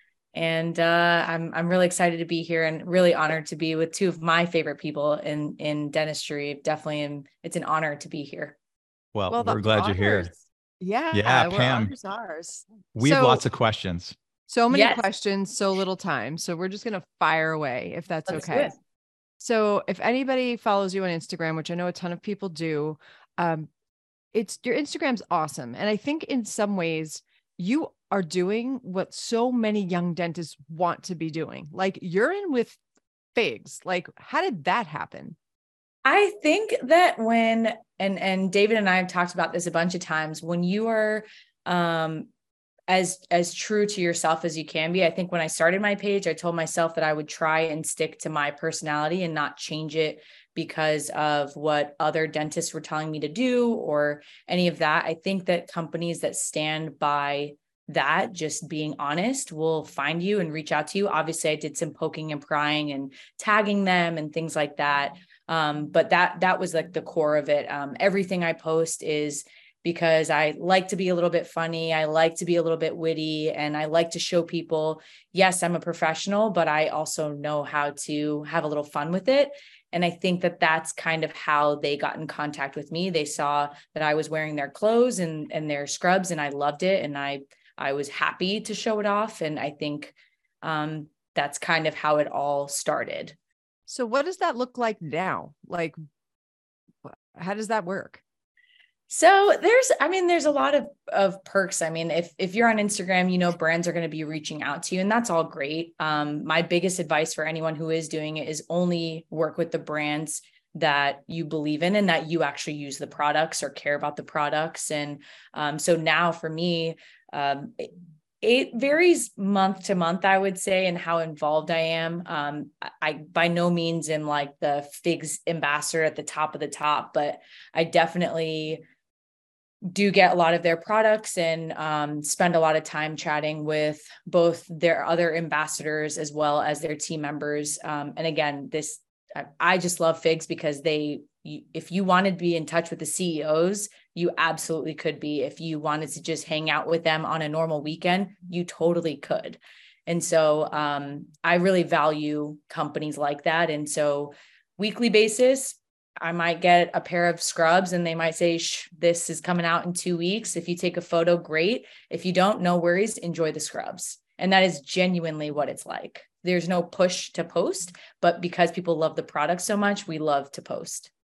and uh, I'm I'm really excited to be here and really honored to be with two of my favorite people in in dentistry. Definitely, and it's an honor to be here. Well, well we're glad honors. you're here. Yeah, yeah, Pam. Ours. We so, have lots of questions. So many yes. questions, so little time. So we're just gonna fire away if that's Let's okay. So if anybody follows you on Instagram, which I know a ton of people do, um, it's your Instagram's awesome. And I think in some ways you are doing what so many young dentists want to be doing. Like you're in with figs. Like, how did that happen? I think that when and and David and I have talked about this a bunch of times, when you are um as as true to yourself as you can be. I think when I started my page, I told myself that I would try and stick to my personality and not change it because of what other dentists were telling me to do or any of that. I think that companies that stand by that just being honest will find you and reach out to you obviously i did some poking and prying and tagging them and things like that um, but that that was like the core of it um, everything i post is because I like to be a little bit funny. I like to be a little bit witty and I like to show people, yes, I'm a professional, but I also know how to have a little fun with it. And I think that that's kind of how they got in contact with me. They saw that I was wearing their clothes and, and their scrubs and I loved it. And I, I was happy to show it off. And I think um, that's kind of how it all started. So what does that look like now? Like, how does that work? So there's, I mean, there's a lot of of perks. I mean, if if you're on Instagram, you know brands are going to be reaching out to you, and that's all great. Um, my biggest advice for anyone who is doing it is only work with the brands that you believe in and that you actually use the products or care about the products. And um, so now for me, um, it, it varies month to month, I would say, and how involved I am. Um, I by no means am like the figs ambassador at the top of the top, but I definitely do get a lot of their products and um, spend a lot of time chatting with both their other ambassadors as well as their team members. Um, and again, this I just love Figs because they, if you wanted to be in touch with the CEOs, you absolutely could be. If you wanted to just hang out with them on a normal weekend, you totally could. And so um, I really value companies like that. And so weekly basis, I might get a pair of scrubs and they might say, this is coming out in two weeks. If you take a photo, great. If you don't, no worries, enjoy the scrubs. And that is genuinely what it's like. There's no push to post, but because people love the product so much, we love to post.